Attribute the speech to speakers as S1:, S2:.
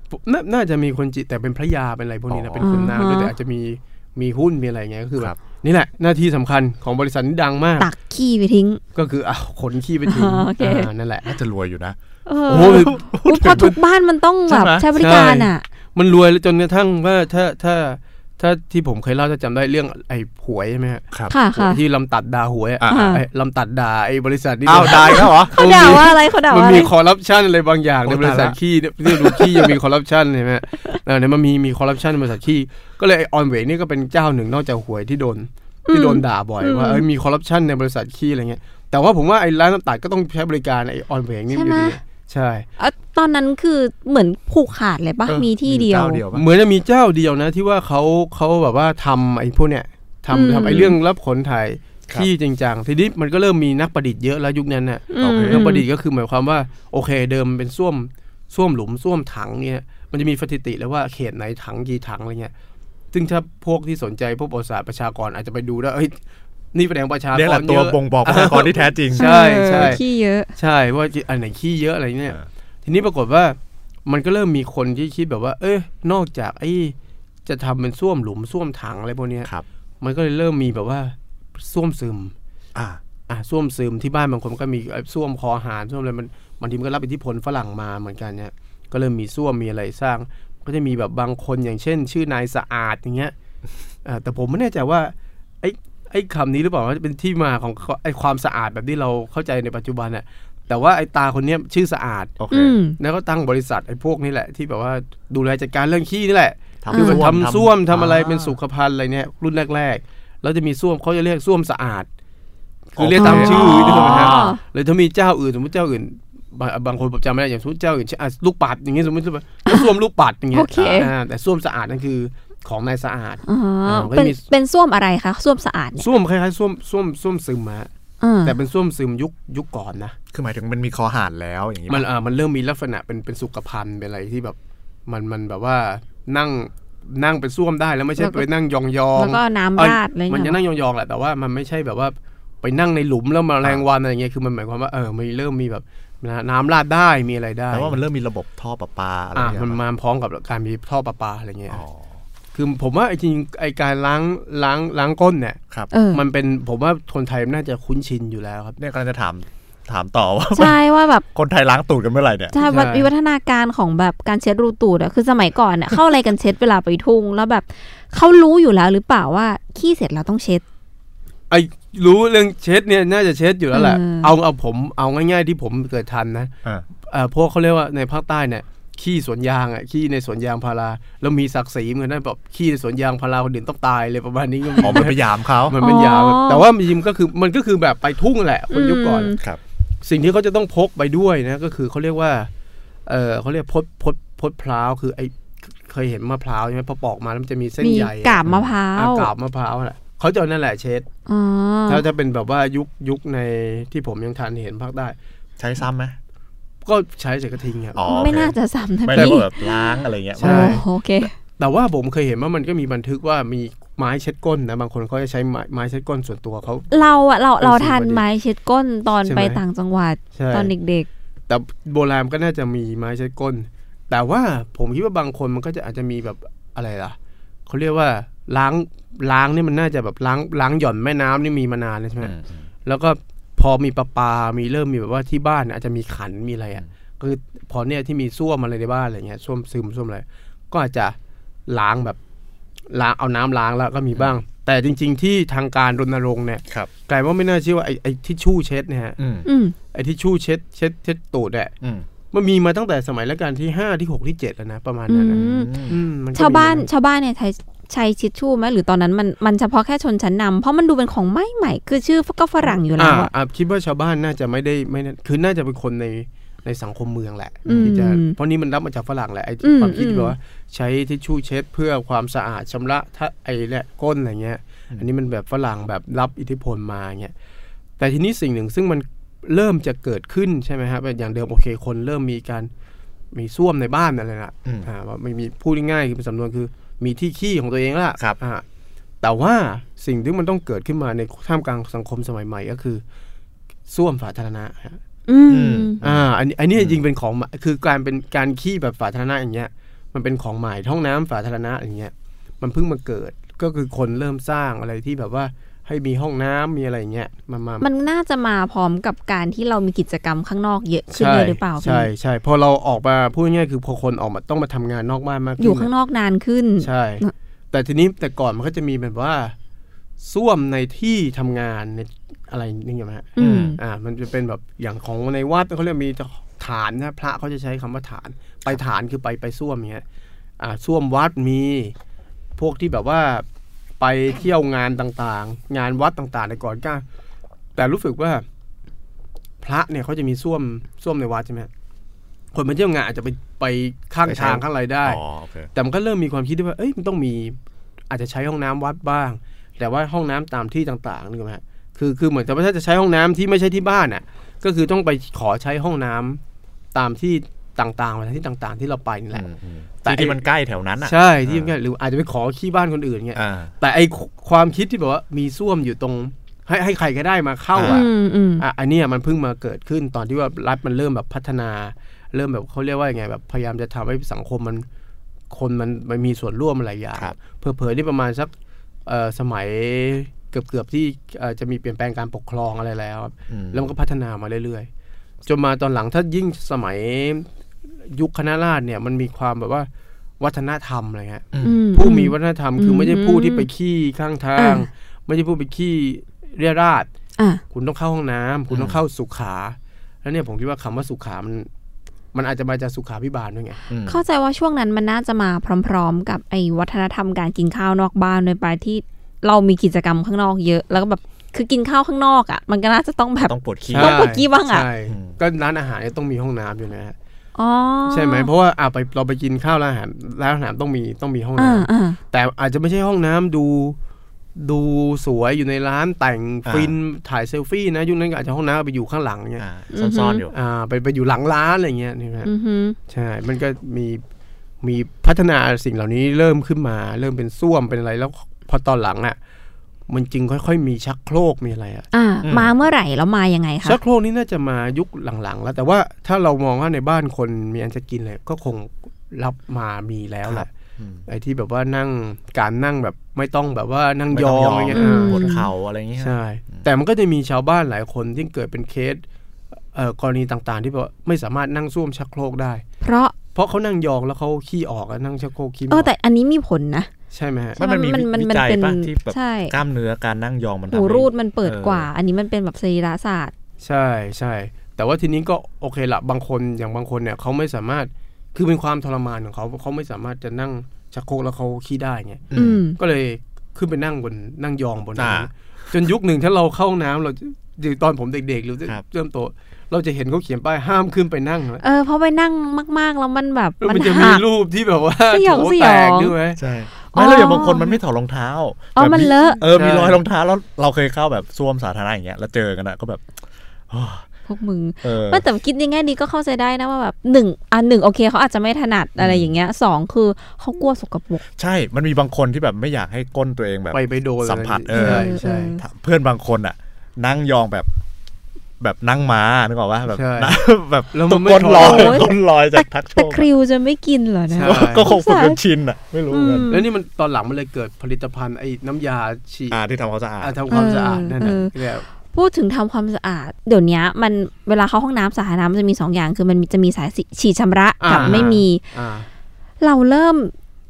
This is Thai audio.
S1: นาน่าจะมีคนจีนแต่เป็นพระยาเป็นอะไรพวกนี้นะ
S2: อ๋อ
S1: เป็นคนนางด้วย
S3: อ่าฮะ
S1: แต่อาจจะมีมีหุ้นมีอะไรเงี้ยก็คือแบ
S2: ครับ บ
S1: นี่แหละหน้าที่สำคัญของบริษัทนี้ดังมาก
S3: ตักขี้ไปทิ้ง
S1: ก็คือเอาขนขี้ไปทิ้ง
S3: อ๋อโอเค
S1: อ่านั่นแหละ
S2: น่าจะรวยอยู่นะ
S3: เออ
S1: โอ้ย
S3: อุ๊ยเพราะทุกบ้านมันต้องแบบ
S2: ใช่ไหม
S3: ใช้บริการอ่ะ
S1: มันรวยแล้วจนกระทั่งว่าถ้าถ้าถ้าที่ผมเคยเล่าจะจำได้เรื่องไอ้หวยใช่ไหมฮะ
S2: ครับ
S3: ค่ะค่ะ
S1: ที่ลำตัดดาหวยอะ
S2: อ่ะ
S3: อ่ะ
S1: ไอ้ลำตัดดาไอ้บริษัทนี่
S2: อ้าวได้แล้วเหรอ
S3: เขาด่าว่าอะไรเขาด่า
S1: มัน
S3: ว่าอะไร
S1: มีคอร์รัปชันอะไรบางอย่าง
S2: โอ้
S1: ในบริษัท
S2: ตายละ
S1: ขี้เนี่ยที่ดูขี้ยังมีคอร์รัปชันเลยไหมฮะเออเนี่ยมันมีมีคอร์รัปชันในบริษัทขี้ก็เลยไอออนเวนี่ก็เป็นเจ้าหนึ่งนอกจากหวยที่โดนที่โดนด่าบ่อย
S3: อืม
S1: ว่าเอ้ยมีคอร์รัปชันในบริษัทขี้อะไรเงี้ยแต่ว่าผมว่าไอ้ร้านลำตัดก็ต้องใช้บริการไอออนเวนี่อยู่ดีใช่
S3: เอ่อตอนนั้นคือเหมือนผูกขาดเลยปะ
S2: เออ
S3: มีที่เดีย
S2: มี
S3: ว
S2: เจ้าเดียวปะ
S1: เหมือนจะมีเจ้าเดียวนะที่ว่าเขาเขาแบบว่าทำไอ้พวกเนี้ย
S3: อืม
S1: ทำทำไอ้เรื่องรับขนถ่าย
S2: ครับ
S1: ที่จริงจังทีนี้มันก็เริ่มมีนักประดิษฐ์เยอะแล้วยุคนั้นน่ะ
S3: อืม
S1: นักประดิษฐ์ก็คือหมายความว่าโอเคเดิมเป็นส้วมส้วมหลุมส้วมถังเนี่ยมันจะมีสถิติแล้วว่าเขตไหนถังกี่ถังอะไรเงี้ยซึ่งถ้าพวกที่สนใจพวกประวัติศาสตร์ประชากรอาจจะไปดูแล้วเอ้ยนี่แสดงประชากร
S2: เนี่ยแหละตัว
S1: เยอะ
S2: บ่งบอกประชากรที่แท้จริง
S1: ใช่ใช่
S3: เออขี้เยอะ
S1: ใช่ว่าอันไหนขี้เยอะอะไรเนี่ย
S2: เออ
S1: ทีนี้ปรากฏว่ามันก็เริ่มมีคนที่คิดแบบว่า เอ้ยนอกจากไอ้จะทำเป็นส้วมหลุมส้วมถังอะไรพวกเนี้ย
S2: ครับ
S1: มันก็เลยเริ่มมีแบบว่าส้วมซึม
S2: อ่า
S1: อ่ะส้วมซึมที่บ้านบางคนก็มีไอ้ส้วมคอหารส้วมอะไรมันบางทีมันก็รับอิทธิพลฝรั่งมาเหมือนกันเนี่ยก็เริ่มมีส้วมมีอะไรสร้าง ก็จะมีแบบบางคนอย่างเช่น ชื่อนายสะอาดอย่างเงี้ยอ่ะแต่ผมไม่แน่ใจว่าไอ้ไอ้คำนี้หรือเปล่าว่าเป็นที่มาของไอ้ความสะอาดแบบที่เราเข้าใจในปัจจุบันน่ะแต่ว่าไอ้ตาคนเนี้ยชื่อสะอาด
S2: โอเค
S3: อืม
S1: แล้วก็ตั้งบริษัทไอ้พวกนี้แหละที่แบบว่าดูแลจัดการเรื่องขี้นี่แหละ
S3: อ่า
S1: คือแบบทำส้วมทำอะไร
S2: า
S1: เป็นสุขภัณฑ์อะไรเนี่ยรุ่นแรกๆแล้วจะมีส้วมเขาจะเรียกส้วมสะอาด คือ
S2: โอเค
S1: เรียกตามชื่อ
S3: อ
S1: นี่ถูกไหมฮะ
S3: อ๋อ
S1: หรือถ้ามีเจ้าอื่นสมมติเจ้าอื่น บางบางคนผมจำไม่ได้อย่างสมมติเจ้าอื่นเช่นอ่ะลูกปัดอย่างเงี้ยสมมติว่าส้วมลูกปัดอย่างเงี้ย
S3: โอเค
S1: อ่าแต่ส้วมสะอาดนั่นคือของนายสะอาด
S3: อ๋อ
S1: แล้วก็
S3: เป็น
S1: มี
S3: เป็นส้วมอะไรคะส้วมสะอาดเนี่ย
S1: ส้วมคล้ายๆส้วมส้วมส้วมซึมฮะ
S3: อ่า
S1: แต่เป็นส้วมซึมยุคยุคก่อนนะ
S2: คือหมายถึงมันมีคอหารแล้วอย่างนี้
S1: มัน
S2: ปะ
S1: อ่ามันเริ่มมีลักษณะเป็นเป็นสุขภัณฑ์เป็นอะไรที่แบบมันมันแบบว่านั่งนั่งเป็นส้วมได้แล้วไม่ใช่ไปนั่งยองยอง
S3: แล้วก็น้ำราดอะไร
S1: มัน
S3: เงี้
S1: จะ
S3: ย
S1: นั่งยองยองๆแหละแต่ว่ามันไม่ใช่แบบว่าไปนั่งในหลุมแล้วมาแรงวันอะไรเงี้ยคือมันหมายความว่าเออมันเริ่มมีแบบน้ำราดได้มีอะไรได้
S2: แต่ว่ามันเริ่มมีระบบท่อประปาอะไรอ
S1: อ่า
S2: ย่างเงี้ย
S1: มัน
S2: ปะ
S1: มาพร้อมกับการมีท่อประปาอะไรเงี้ย
S2: อ๋อ
S1: คือผมว่าไอ้จริงๆไอ้การล้างล้างล้างก้นเนี่ย
S2: ครับ
S3: เออ
S1: มันเป็นผมว่าคนไทยน่าจะคุ้นชินอยู่แล้วครับ
S2: เนี่ยกำลังจะถามถามต่อว่า
S3: ใช่ว่าแบบ
S2: คนไทยล้างตูดกันเมื่อไหร่เนี่ย
S3: ใช่
S1: ใช่
S3: ว่าวิวัฒนาการของแบบการเช็ดรูตูดอะคือสมัยก่อนอะเข้าอะไรกันเช็ดเวลาไปทุ่ง แล้วแบบเขารู้อยู่แล้วหรือเปล่าว่าขี้เสร็จแล้วต้องเช็ด
S1: ไอ้รู้เรื่องเช็ดเนี่ยน่าจะเช็ดอยู่แล้วแหละ
S3: เออ
S1: เอาเอาผมเอาง่ายๆที่ผมเกิดทันนะ
S2: อ่า
S1: เอ่อพวกเขาเรียกว่าในภาคใต้เนี่ยขี้สวนยางอ่ะขี้ในสวนยางพาราแล้วมีศักดิ์ศรีเหมือนกันแบบขี้ในสวนยางพาราคนอื่นต้องตายเลยประมาณนี้ก็มี
S2: อ๋อมันพยายามเขา
S1: มันเป็นยาง
S3: อ๋อ
S1: แต่ว่ามันยิมก็คือมันก็คือแบบไปทุ่งแหละคนยุคก่อน
S3: ม
S2: ครับ
S1: สิ่งที่เขาจะต้องพกไปด้วยนะก็คือเขาเรียกว่าเออเขาเรียกพดพดพดพร้าวคือไอเคยเห็นมะพร้าวใช่ไหมพอปอกมาแล้วมันจะมีเส้น
S3: มี
S1: ใย
S3: กาบมะพร้า
S1: อ่ะ
S3: ว
S1: กาบมะพร้าวแหละเขาจะเอานั่นแหละเช็ด
S3: อ๋อ
S1: ถ้าจะเป็นแบบว่ายุคยุคในที่ผมยังทันเห็นภาคใต้
S2: ใช้ซ้ำไหม
S1: ก็ใช้เศษกระทิงครับ
S2: อ๋อโอเค
S3: ไม่น่าจะซ้ำนะ
S2: ไม่ได้
S3: พี่
S2: ว่าแบบล้างอะไรเงี้ย
S1: ใช่
S2: ไม่ได้
S3: โอ้โหโอเค
S1: แต่ว่าผมเคยเห็นว่ามันก็มีบันทึกว่ามีไม้เช็ดก้นนะบางคนเขาจะใช้ไม้ไม้เช็ดก้นส่วนตัวเขา
S3: เราอะเราเรา
S1: เป็นสิ่ง
S3: ทัน
S1: ประดิษฐ์
S3: ไม้เช็ดก้นตอน
S1: ใช่ไหม
S3: ไปต่างจังหวัด
S1: ใช่
S3: ตอนเด็ก
S1: แต่โบราณก็น่าจะมีไม้เช็ดก้น แต่ว่าผมคิดว่าบางคนมันก็จะอาจจะมีแบบอะไรล่ะเขาเรียกว่าล้างล้างนี่มันน่าจะแบบล้างล้างหย่อนแม่น้ำนี่มีมานานแล้วใช่ไหม
S2: อืมอืม
S1: แล้วก็พอมีประปา มีเริ่มมีแบบว่าที่บ้านอาจจะมีขันมีอะไรอ่ะคือพอเนี่ยที่มีส้วมอะไรในบ้านอะไรเงี้ยส้วมซึมส้วมอะไรก็อาจจะล้างแบบล้างเอาน้ำล้างแล้วก็มีบ้าง แต่จริง ๆ ที่ทางการรณรงค์เนี่ย
S2: ครับ
S1: กลายว่าไม่น่าเชื่อว่าไอ้ไอ้ทิชชู่เช็ดเนี่ยฮะ
S2: อืม
S3: ๆ อืม
S1: ไอ้ทิชชู่เช็ดเช็ดเช็ดตูดเนี่ย
S2: อืม
S1: มันมีมาตั้งแต่สมัยรัชกาลที่ห้าที่หกที่เจ็ดแล้วนะ ประมาณ
S3: อื
S1: นั้นนะ
S3: ม
S2: อืม
S1: อืมมัก็มี
S3: ชาวบ้านชาวบ้านเนี่ยใช้ใช้ทิชชู่ไหมหรือตอนนั้นมันมันเฉพาะแค่ชนชั้นนำเพราะมันดูเป็นของไม่ใหม่ คือชื่อก็ฝรั่งอยู่แล้
S1: อ่าว
S3: อะ
S1: อ่าคิดว่าชาวบ้านน่าจะไม่ได้ไม่ได้คือน่าจะเป็นคนในในสังคมเมืองแหละที่จะ
S3: อืม
S1: เพราะนี่มันรับมาจากฝรั่งแหละไอ้
S3: อืม
S1: ความคิด
S3: อืม
S1: ที่แบบว่าใช้ทิชชู่เช็ดเพื่อความสะอาดชำระถ้าไอ้และก้นอะไรเงี้ย อันนี้มันแบบฝรั่งแบบรับอิทธิพลมาเงี้ยแต่ทีนี้สิ่งหนึ่งซึ่งมันเริ่มจะเกิดขึ้นใช่ไหมครับอย่างเดิมโอเคคนเริ่มมีการมีส้วมในบ้านอะไรนะ
S2: อืม
S1: อ่าว่าไม่มีพูดง่ายๆคือเป็นสำนวนคือมีที่ขี้ของตัวเองแล้วล่ะ
S2: ครับ
S1: อ่าแต่ว่าสิ่งที่มันต้องเกิดขึ้นมาในท่ามกลางสังคมสมัยใหม่ก็คือส้วมสาธารณะฮะ
S3: อืม
S1: อ่าอันนี้อันนี้จริงๆเป็นของคือการเป็นการขี้แบบสาธารณะอย่างเงี้ยมันเป็นของใหม่ห้องน้ำสาธารณะอย่างเงี้ยมันเพิ่งมาเกิดก็คือคนเริ่มสร้างอะไรที่แบบว่าให้มีห้องน้ำมีอะไรอย่างเงี้ยมันมา
S3: มันน่าจะมาพร้อมกับการที่เรามีกิจกรรมข้างนอกเยอะขึ้นเลยหรือเปล่าพี่
S1: ใช่ใช่พอเราออกมาพูดง่ายๆคือพอคนออกมาต้องมาทำงานนอกบ้านมากขึ้น
S3: อยู่
S1: เนี่
S3: ข้างนอกนานขึ้น
S1: ใช่
S3: นะ
S1: แต่ทีนี้แต่ก่อนมันก็จะมีแบบว่าส้วมในที่ทำงานในอะไรนี่ไงฮะ
S3: อืม
S1: อ่า มันจะเป็นแบบอย่างของในวัดเขาเรียกมีฐานนะพระเขาจะใช้คำว่าฐาน ไปฐานคือไปไปส้วมอย่างเงี้ยอ่าส้วมวัดมี พวกที่แบบว่าไปเที่ยวงานต่างๆ งานวัดต่างๆในก่อนก็แต่รู้สึกว่า พระเนี่ยเขาจะมีส้วมส้วมในวัดใช่ไหมฮะคนไปเที่ยวงานอาจจะไปไปข้างทางข้างอะไรได้
S2: อ๋อโอเค
S1: แต่มันก็เริ่มมีความคิดที่ว่า เอ้ย มันต้องมี อาจจะใช้ห้องน้ำวัดบ้าง แต่ว่าห้องน้ำตามที่ต่างๆนึกออกไหมฮะคือ คือเหมือนแต่ว่าถ้าจะใช้ห้องน้ำที่ไม่ใช่ที่บ้านอ่ะ ก็คือต้องไปขอใช้ห้องน้ำตามที่ต่างๆสถานที่ต่างๆ ที่เราไปนี่แหละ
S2: อืมอืม
S1: แต่
S2: ที่ที่มันใกล้แถวนั้นอ่ะ
S1: ใช่ ที่ง่ายหรืออาจจะไปขอขี้บ้านคนอื่นเงี้ย
S2: อ่า
S1: แต่ไอความคิดที่แบบว่า มีส้วมอยู่ตรง ให้ให้ใครก็ได้มาเข้า
S2: ว่
S1: อ่ะ
S3: อืมอืม
S1: อ่ะอันเนี้ยมันเพิ่งมาเกิดขึ้นตอนที่ว่ารัฐมันเริ่มแบบพัฒนา เริ่มแบบเขาเรียกว่ายังไงแบบพยายามจะทำให้สังคมมันคนมันมันมีส่วนร่วมหลายอย่าง
S2: ครับ
S1: เผลอๆนี่ประมาณสักเอ่อสมัย เกือบเกือบๆที่เอ่อจะมีเปลี่ยนแปลงการปกครองอะไรแล้วครับ
S2: อืม
S1: แล้วมันก็พัฒนามาเรื่อยๆ จนมาตอนหลังถ้ายิ่งสมัยยุคคณะราษฎรเนี่ยมันมีความแบบว่าวัฒนธรรมอะไรเงี้ย
S3: อื
S1: ผู้มีวัฒนธรรมคืออ
S3: ม
S1: ไม่ใช่ผู้ที่ไปขี้ข้างทาง
S3: อ่า
S1: ไม่ใช่ผู้ไปขี้เรียราด
S3: อ่ะ
S1: คุณต้องเข้าห้องน้ำคุณต้องเข้าสุขา แล้วเนี่ยผมคิดว่าคำว่าสุขามัน มันอาจจะมาจากสุขาพิบาลด้วยไง
S2: อืม
S3: เข้าใจว่าช่วงนั้นมันน่าจะมาพร้อม ๆ กับไอ้วัฒนธรรมการกินข้าวนอกบ้านโดยไปที่เรามีกิจกรรมข้างนอกเยอะ แล้วก็แบบคือกินข้าวข้างนอกอ่ะ มันก็น่าจะต้องแบบ
S2: ต้องปวดขี้
S3: ใช่ ต้องปวดขี้บ้างอะ
S1: ใช่
S2: อืม
S1: ก็ร้านอาหารเนี่ยต้องมีห้องน้ำอยู่นะฮะ
S3: อ๋อ
S1: ใช่ไหมเพราะว่าอ่ะไปเราไปกินข้าวร้านอาหารร้านอาหารต้องมีต้องมีห้อง
S3: อ่า
S1: น้ำ
S3: อ่า
S1: แต่อาจจะไม่ใช่ห้องน้ำดู ดูสวยอยู่ในร้านแต่ง
S2: อ่า
S1: ฟินถ่ายเซลฟี่นะยุคนั้นก็อาจจะห้องน้ำไปอยู่ข้างหลังเงี้ย
S2: อ่าซ่อนๆอยู่
S1: อ่าไปไปอยู่หลังร้านอะไรเงี้ยนี่ฮะ
S3: อือหือ
S1: ใช่มันก็มีมีพัฒนาสิ่งเหล่านี้เริ่มขึ้นมา เริ่มเป็นส้วมเป็นอะไรแล้วพอตอนหลังอ่ะมันจึงค่อย ๆ มีชักโครกมีอะไรอ่ะ
S3: อ่า
S2: อืม
S3: มาเมื่อไหร่แล้วมายังไงคะ
S1: ชักโครกนี่น่าจะมายุคหลังๆ แล้ว แต่ว่าถ้าเรามองว่าในบ้านคนมีอันจะกินเลยก็คงรับมามีแล้วแหละ
S2: อืม
S1: ไอ้ที่แบบว่านั่งการนั่งแบบไม่ต้องแบบว่านั่ง
S2: ไม่
S1: ย
S2: ต้
S1: อง
S2: ย
S1: อะไรเงี้ย
S2: อ
S1: อ่า
S2: มปวดเข่าอะไรอย่างเงี้ย
S1: ใช่ แต่มันก็จะมีชาวบ้านหลายคนที่เกิดเป็นเคสเอ่อกรณีต่างๆ ที่แบบว่าไม่สามารถนั่งส้วมชักโครกได้
S3: เพราะ
S1: เพราะเขานั่งยองแล้วเขาขี้ออกแล้วนั่งชักโครกขี้ไม่
S3: เอ
S1: อ
S3: อ
S1: อก
S3: แต่อันนี้มีผลนะ
S1: ใช่ไหมฮะ
S2: มันมันมี
S3: มั
S2: วิ
S3: มั
S2: จัย
S3: เป็น
S2: ปะที่แบบ
S3: ใช่
S2: กล้ามเนื้อการนั่งยองมันทำ
S3: หู
S2: ให้
S3: รูดมันเปิด
S2: เออ
S3: กว่า อันนี้มันเป็นแบบสรีระศาสตร์
S1: ใช่ใช่ แต่ว่าทีนี้ก็โอเคละบางคนอย่างบางคนเนี่ยเขาไม่สามารถคือเป็นความทรมานของเขาเขาไม่สามารถจะนั่งชักโครกแล้วเขาขี้ได้ไง
S3: อืม
S1: ก็เลยขึ้นไปนั่งบนนั่งยองบนนั้
S2: อ่าน
S1: จนยุคหนึ่งถ้าเราเข้าห้องน้ำเราจะตอนผมเด็กๆหรือ
S2: ครับ
S1: เริ่มโตเราจะเห็นเขาเขียนป้ายห้ามขึ้นไปนั่งนะ
S3: เออเพราะไปนั่งมาก ๆ แล้วมันแบบ
S1: แล้ว
S3: มัน
S1: มันจะมี
S3: หัก
S1: รูปที่แบบว่า
S3: สยอง
S1: โถ
S3: สย
S1: แต
S3: อง
S1: กด้วยไหม
S2: ใช่
S3: อ๋อ
S2: ไม่แล้วอย่างบางคนมันไม่ถอดรองเท้า
S3: อ๋อ
S2: แบบ
S3: มันเลอะ
S2: เออมี
S1: ใช่
S2: รอยรองเท้าแล้วเราเคยเข้าแบบซ่วมสาธารณะอย่างเงี้ยแล้วเจอกันอะก็แบบอ้อ
S3: พวกมึง
S2: เออ
S3: ไม่แต่คิดในแง่ดีก็เข้าใจได้นะว่าแบบหนึ่งอ่ะหนึ่งโอเคเขาอาจจะไม่ถนัดอะไรอย่างเงี้ยสองคือเขากลัวสกปรก
S2: ใช่ มันมีบางคนที่แบบไม่อยากให้ก้นตัวเองแบบ
S1: ไปไปโดน
S2: สัมผัสเออ
S1: ใช่ใช่
S2: เพื่อนบางคนอ่ะ นั่งยองแบบแบบนั่งม้านึกออกว่าแบบ
S1: ใช่
S2: นั่ง แบบ
S1: แล้วมันไม่
S2: ก้นลอย
S1: ถอด
S2: ก้นลอยจากทักโช
S3: ตะ
S2: ก
S3: คริวจะไม่กินเหรอนะ
S1: ใช่
S2: ก็คงฝึกจนชินอ่ะ ไม่รู้เหมือนกัน
S3: อืม
S1: แล้วนี่มันตอนหลังมันเลยเกิดผลิตภัณฑ์ไอ้น้ำยาฉีด
S2: อ่าที่ทำเขามสะอาด
S1: อ่ะทำความสะอาดนั่นน่ะ
S3: เออ
S1: เนี่ย
S3: พูดถึงทำความสะอาด เดี๋ยวเนี้ยมันเวลาเข้าห้องน้ำสาธารณะมันจะมีสองอย่าง คือมันมีจะมีสายสิฉีดชำระกับ
S2: อ่า
S3: ไม่มี
S1: อ่า
S3: เราเริ่ม